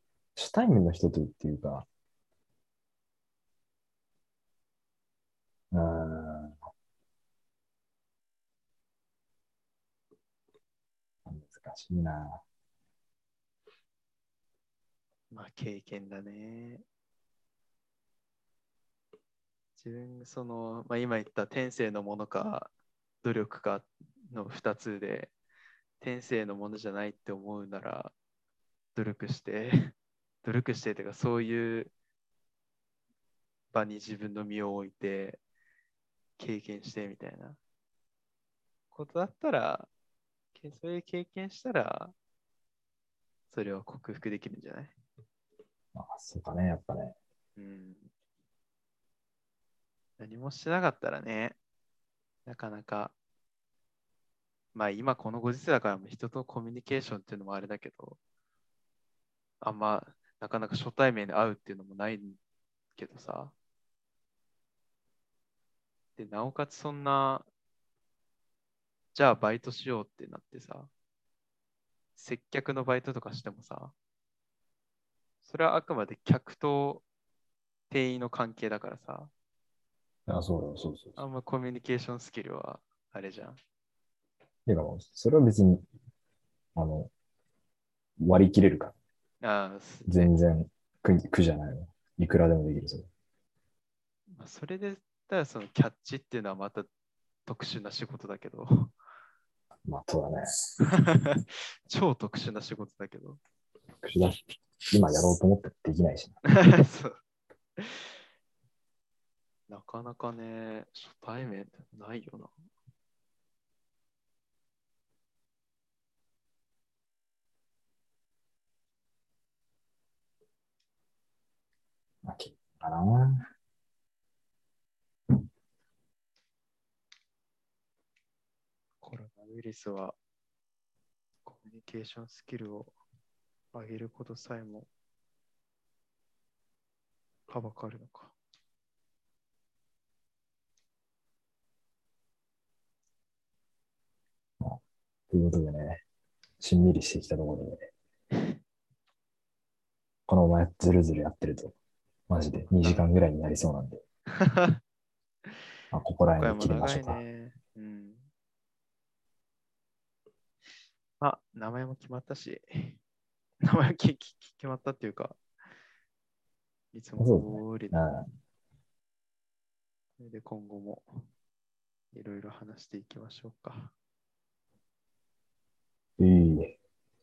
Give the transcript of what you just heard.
初対面の人とっていうか、うーん。難しいな。まあ経験だね。自分、その、まあ、今言った天性のものか努力かの2つで、天性のものじゃないって思うなら、努力して 努力してというか、そういう場に自分の身を置いて、経験してみたいなことだったら、けそういう経験したら、それは克服できるんじゃないまあ、そうかね、やっぱね。うん。何もしてなかったらね、なかなか、まあ今このご時世だから人とコミュニケーションっていうのもあれだけど、あんまなかなか初対面で会うっていうのもないけどさ、で、なおかつそんな、じゃあバイトしようってなってさ、接客のバイトとかしてもさ、それはあくまで客と店員の関係だからさ、あ、そうよ、そうそうあんまコミュニケーションスキルはあれじゃん。てかもう、それは別に、あの、割り切れるから。ああ、す全然苦苦じゃないの。いくらでもできるぞ。まあそれで、ただそのキャッチっていうのはまた特殊な仕事だけど、 まあ、そうだね。超特殊な仕事だけど。 苦だし。今やろうと思ってもできないしな。そうなかなかね、初対面ってないよな。まあ、結構かな。コロナウイルスはコミュニケーションスキルを上げることさえもはばかるのか。ということでね、しんみりしてきたところで、この前ずるずるやってると、マジで2時間ぐらいになりそ うなんで、まあ、ここら今回辺もで切りま長しょういか。ね。うん。まあ、名前も決まったし、 名前もききき決まったっていうか、いつも通りうのんそれで今後もいろいろ話していきましょうか。いい。